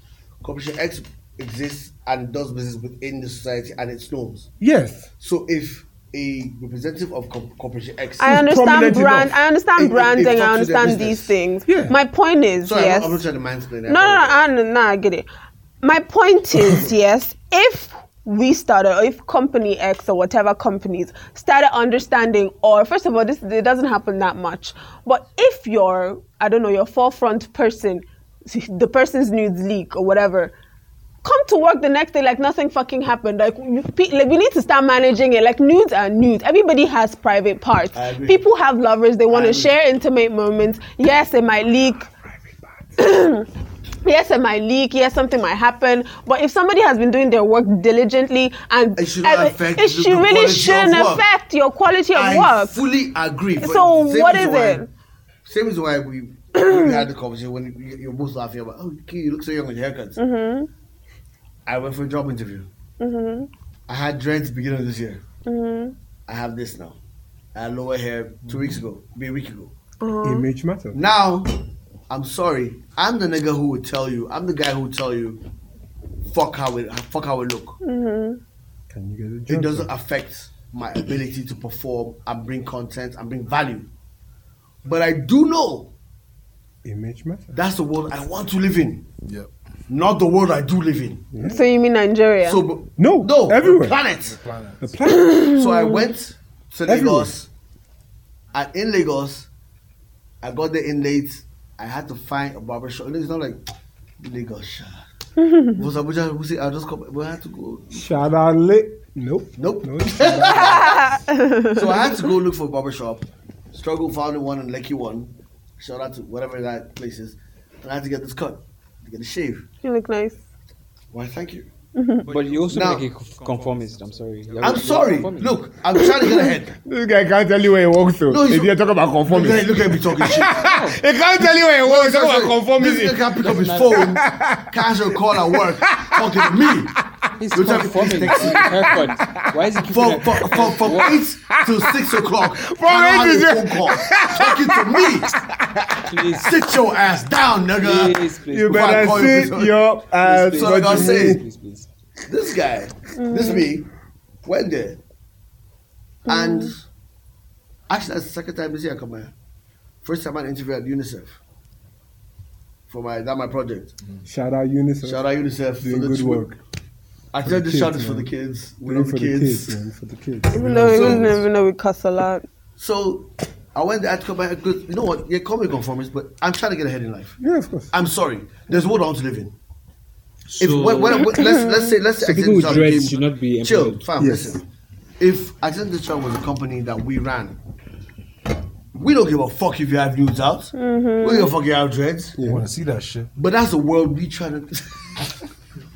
Corporation X exists and does business within the society and its norms. Yes. So if a representative of Corp- Corporation X, I understand prominent brand. enough. I It- understand it- it branding. I talks to their understand these business. things. Yeah. My point is, sorry, yes. I'm, not, I'm not trying to mansplain. I no, no, apologize. no, no, no, I get it. My point is, yes, if we started, or if Company X or whatever companies started understanding, or first of all, this it doesn't happen that much. But if your, I don't know, your forefront person, the person's news leak or whatever, come to work the next day like nothing fucking happened. Like we, pe- like, we need to start managing it. Like nudes are nudes. Everybody has private parts. I agree. People have lovers. They want I to agree. share intimate moments. Yes, it might leak. Yes, it might leak. Yes, something might happen. But if somebody has been doing their work diligently and It should not and affect it the- should the really quality of shouldn't work. affect your quality of I work. fully agree. but So same what reason is why- it? Same reason why we, we had the conversation when you, you're both laughing about, oh, Key, you look so young with your haircuts. Mm-hmm. I went for a job interview. I had dreads beginning of this year. Mm-hmm. I have this now. I had lower hair two weeks ago, maybe a week ago. Uh-huh. Image matters. Now, I'm sorry. I'm the nigga who would tell you. I'm the guy who would tell you, fuck how it, fuck how it look. Can you get a it job? doesn't affect my ability to perform and bring content and bring value. But I do know Image matters. that's the world I want to live in, Yep. not the world I do live in. So you mean Nigeria? So but- No, no, everywhere. the planet. The plan. So I went to Everywhere. Lagos, and in Lagos, I got there in late. I had to find a barber shop. It's not like Lagos. sha. Was Abuja? we see, I just come. We had to go. Shout out lit. Nope. Nope. No. shout out. so I had to go look for a barber shop. Struggle found one in Lekki one. Shout out to whatever that place is. And I had to get this cut, to get a shave. you look nice. Why? Thank you. But you also Now- make a conf- conformist. I'm sorry. You're- I'm you're sorry. conformist. Look, I'm trying to get ahead. This guy can't tell you where he walks to. No, he's- if you talk about Look at, conformity, look at me talking shit. he can't tell you where he walks. Talk about This conformity. nigga can't pick up his phone, casual call at work, talking to me. He's You're talking- conforming to his haircut. Why is he keeping From, that- from, from, from What? 8 till 6 o'clock. From eight to phone call, talking to me. Please, Sit your ass down, nigga. please, please. You Before I better call you sit this- your ass. please, So like I what you say- mean. please, please. this guy, this me, went there. And actually, that's the second time this year I come here. First time I had an interview at UNICEF for my that my project. Shout out UNICEF. Shout out UNICEF Doing for the good tw- work. I said the this shout kids, is for the man. kids. We Doing love for the kids. man. For the kids. Even though, so- even though we cuss a lot. so I went there. I had to come back. Good, you know what? Yeah, call me a conformist, but I'm trying to get ahead in life. Yeah, of course. I'm sorry. There's a world I want to live in. If So- when, when, when- let's let's say let's say So people Accidental with dreads became- should not be chill, employed. fam. Yes. Listen, if Accidental Child was a company that we ran, we don't give a fuck if you have nudes out. Mm-hmm. We don't give a fuck if you have dreads. You want to see that shit? But that's the world we trying to.